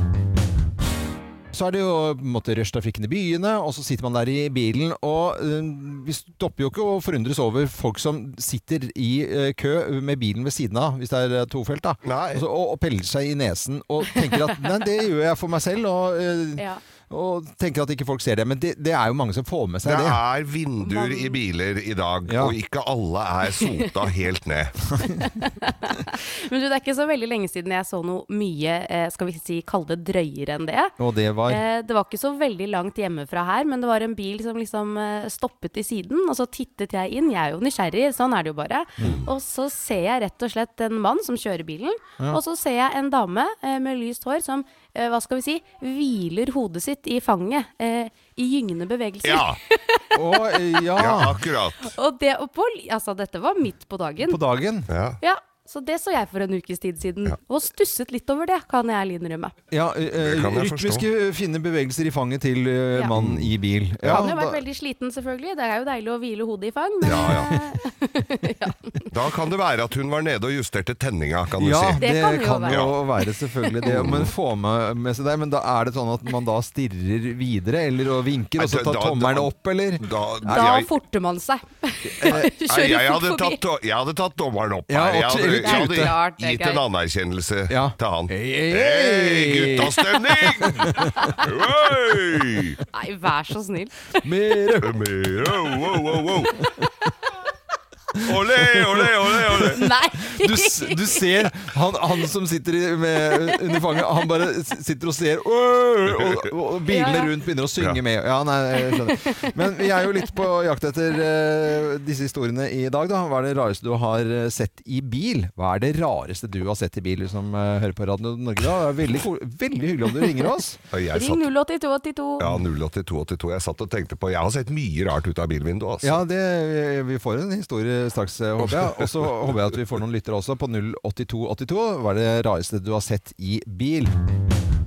Så er det jo på en måte rushtrafikken i byene, og så sitter man der i bilen. Og eh, vi stopper jo ikke å forundres over folk som sitter i eh, kø med bilen ved siden av, hvis det er eh, tofelt, da. Nei. Og, så, og, og peller seg i nesen og tenker at nei, det gjør jeg for meg selv. Og, eh, Ja. og tenker at ikke folk ser det. Men det, det er jo mange som får med seg Det det. er vinduer i biler i dag, Ja. og ikke alle er sota helt ned. Men du, det er ikke så veldig lenge siden jeg så noe mye, eh, skal vi si, kalle det drøyere enn det. Og det var Eh, det var ikke så veldig langt hjemmefra her, men det var en bil som liksom eh, stoppet i siden, og så tittet jeg inn. Jeg er jo nysgjerrig, sånn er det jo bare. Og så ser jeg rett og slett en mann som kjører bilen, og så ser jeg en dame eh, med lyst hår som, eh, hva skal vi si, hviler hodet sitt i fanget eh, i gyngende bevegelser. Ja, Og eh, ja, ja akkurat. Og det og på, altså dette var midt på dagen. på dagen. Ja. Ja, så det så jeg for en ukes tid siden, og stusset litt over det, kan jeg ærlig innrømme. Ja, eh, Det kan jeg rytmiske fine bevegelser i fanget til eh, Ja. mannen i bil. Ja, Han har jo vært da- veldig sliten, selvfølgelig. Det er jo deilig å hvile hodet i fang, men eh, Ja, Da kan det være at hun var nede og justerte tenninga, kan du Ja, si. det, Det kan, kan jo være. jo være selvfølgelig det. Men få med, med seg det. Men da er det sånn at man da stirrer videre, eller og vinker, og så Nei, da- tar da- tommelen opp, eller? Da, da jeg- forter man seg. Eh, Nei, Kjører fort jeg, hadde forbi. tatt, jeg hadde tatt dommeren opp Ja, her. og Jeg hadde, eller jeg hadde Klart tute. det er gitt en greit. anerkjennelse Ja. til han. Hei, Hei, hei, hei! guttastemning! Hei! Nei, vær så snill. Mere. Mer, oh, oh, oh, oh. Olé, olé, olé, olé! Nei! Du, s- du ser han, han som sitter i, med, under fanget, han bare s- sitter og ser «Åh!» og, og bilene Ja, ja. rundt begynner å synge Ja. med. Ja, nei, jeg skjønner. Men vi er jo litt på jakt etter eh, disse historiene i dag, da. Hva er det rareste du har eh, sett i bil? Hva er det rareste du har sett i bil, du som eh, hører på Radio Norge da? Det er veldig, ko- veldig hyggelig om du ringer oss. Og Jeg Ring satt, 08282. ja, 08282. Jeg satt og tenkte på Jeg har sett mye rart ut av bilvinduet, altså. Ja, det, vi får en historie straks, eh, håper jeg. Og så håper jeg at vi får noen lyttere også på 08282. Hva er det rareste du har sett i bil?